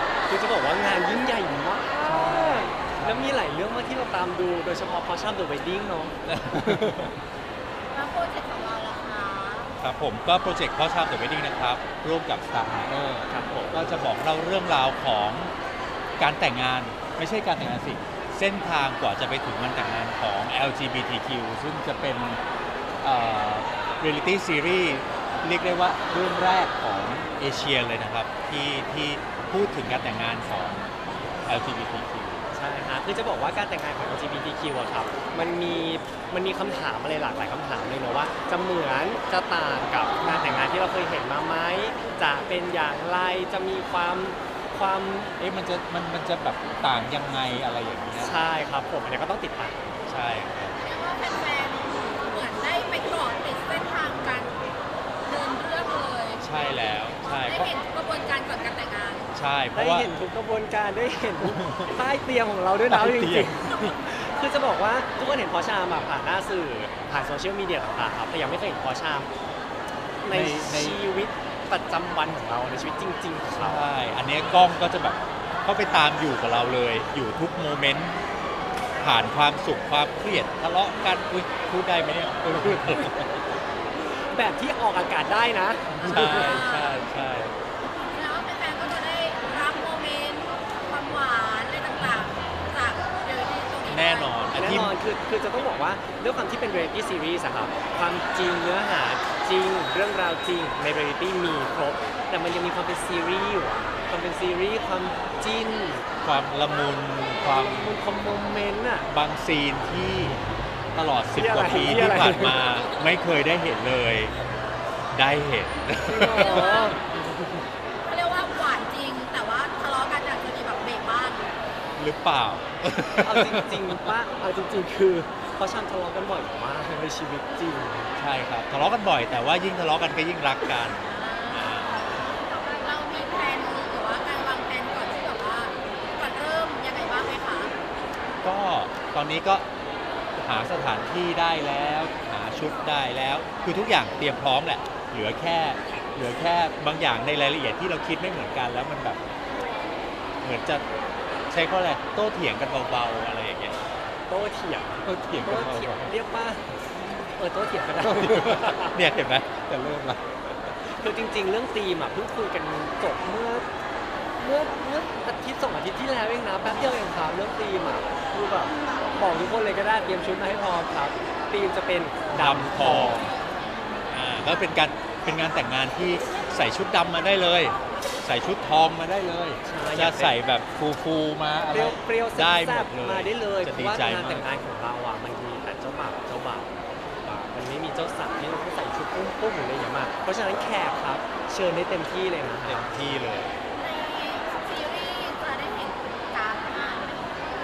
คือจะบอกว่างานยิ่งใหญ่มาก แล้วมีหลายเรื่องมากที่เราตามดู โดยเฉพาะพอชั่นเดอะเวดดิ้งเนาะ แล้วโปรเจกต์ของเราล่ะคะครับผมก็โปรเจกต์พ่อชาติ The Wedding นะครับ ร่วมกับ Star Partner ครับผมก็จะบอกเล่าเรื่องราวของการแต่งงานไม่ใช่การแต่งงานสิ เส้นทางกว่าจะไปถึงวันแต่งงานของ LGBTQ ซึ่งจะเป็นเอ่อ reality series เรียกได้ว่าเรื่องแรกของเอเชียเลยนะครับ ที่ที่พูดถึงการแต่งงานของ LGBTQ ใช่ฮะคือจะบอกว่าการแต่งงานของ LGBTQ อะครับ มันมี มันมีคำถามอะไรหลากหลายคำถามเลยเนอะว่า จะเหมือน จะต่างกับงานแต่งงานที่เราเคยเห็นมาไหม จะเป็นอย่างไร จะมีความ ความ เอ๊ะมันจะมันมันจะแบบต่างยังไงอะไรอย่างเงี้ยใช่ครับผมอันนี้ก็ต้องติดตาม ใช่ครับ เรียกว่าแฟนๆเหมือนได้ไปเกาะติดเส้นทางการเดินเรื่องเลย ใช่แล้วใช่ได้เพราะเห็นกระบวนการก่อนการแต่งงานใช่เพได้ราะว่า เห็นทุกกระบวนการได้เห็นทุกใต้เตียงของเราด้วยนะใต้จเตีริยงงๆ คือจะบอกว่าทุกคนเห็นพอชามอะผ่านหน้าสื่อผ่านโซเชียลมีเดียต่างๆครับแต่ยังไม่เคยเห็นพอชามใน ชีวิตประจำวันของเราในชีวิตจริงๆของเรา ใช่อันเนี้ยกล้องก็จะแบบเข้าไปตามอยู่กับเราเลย อยู่ทุกโมเมนต์ผ่านความสุขความเครียดทะเลาะกันอุ๊ยพูดได้ไหมเนี่ยพูดพูด แบบที่ออกอากาศได้นะ ใช่ใช่ใช่แล้วแฟนๆก็จะได้รับโมเมนต์ความหวานอะไรต่างๆจากเดลิตรงนี้แน่นอนอันแน่ที่นอนคือคือจะต้องบอกว่าด้วยความที่เป็นเรียลิตี้ซีรีส์ครับความจริงเนื้อหาจริงเรื่องราวจริงในเรียลิตี้มีครบ แต่มันยังมีความเป็นซีรีส์อยู่อะความเป็นซีรีส์ความจิ้นความละมุนความมันคอมโมเมนต์อะบางซีนที่ ตลอดที่10 กว่าอะไรปีที่ที่อะไรผ่านมาไม่เคยได้เห็นเลย ได้เห็น เขาเรียกว่าหวานจริง แต่ว่าทะเลาะกันอาจจะมีแบบเบรกบ้างหรือเปล่า เอาจริงๆว่าเอาจริง ๆ คือเขาช่างทะเลาะกันบ่อยมากในชีวิตจริง ใช่ครับทะเลาะกันบ่อยแต่ว่ายิ่งทะเลาะกันก็ยิ่งรักกันอ่าเรามีแผนหรือว่าการวางแผนก่อนที่แบบว่าก่อนเริ่มยังไงบ้างไหมคะ ก็ตอนนี้ก็ หาสถานที่ได้แล้ว หาชุดได้แล้ว คือทุกอย่างเตรียมพร้อมแหละ เหลือแค่ เหลือแค่บางอย่างในรายละเอียดที่เราคิดไม่เหมือนกันแล้วมันแบบ เหมือนจะใช้ข้ออะไรโต้เถียงกันเบาๆอะไรอย่างเงี้ยโต้เถียงโต้เถียงกัโต้นเถียงเบาเรียกว่าเออโต้เถียงก็ได้ ๆเนี่ยเห็นไหมจะเริ่มละคือจริง ๆ เรื่องธีมอะเพิ่งคุยกันจบเมื่อ เมื่อเมื่ออาทิตย์สองอาทิตย์ที่แล้วเองนะแป๊บเดียวเองครับเรื่องธีมอะคือแบบบอกทุกคนเลยก็ได้เตรียมชุดมาให้พร้อมครับธีมจะเป็นดำทองอ่าก็เป็นการเป็นงานแต่งงานที่ใส่ชุดดำมาได้เลย ใส่ชุดทองมาได้เลยใช่ จะใส่แบบฟูๆมาอะเปไรรี้ยวเปรี้ยวๆได้หมแซ่บดเลยๆมาได้เลยจะเพดีราะว่าใจงานมาแต่กงงานของเราอะมันมีแต่เจ้าบ่าวกับเจ้าบ่าวอ่ามันไม่มีเจ้าสาวที่เราต้องใส่ชุดปุ้มปุ้มๆหรืออะไรอย่างเงี้ยมาเพราะฉะนั้นแขกครับ เชิญได้เต็มที่เลยนะคเต็รับมที่เลย ในซีรีส์จะได้เห็นการอ่าน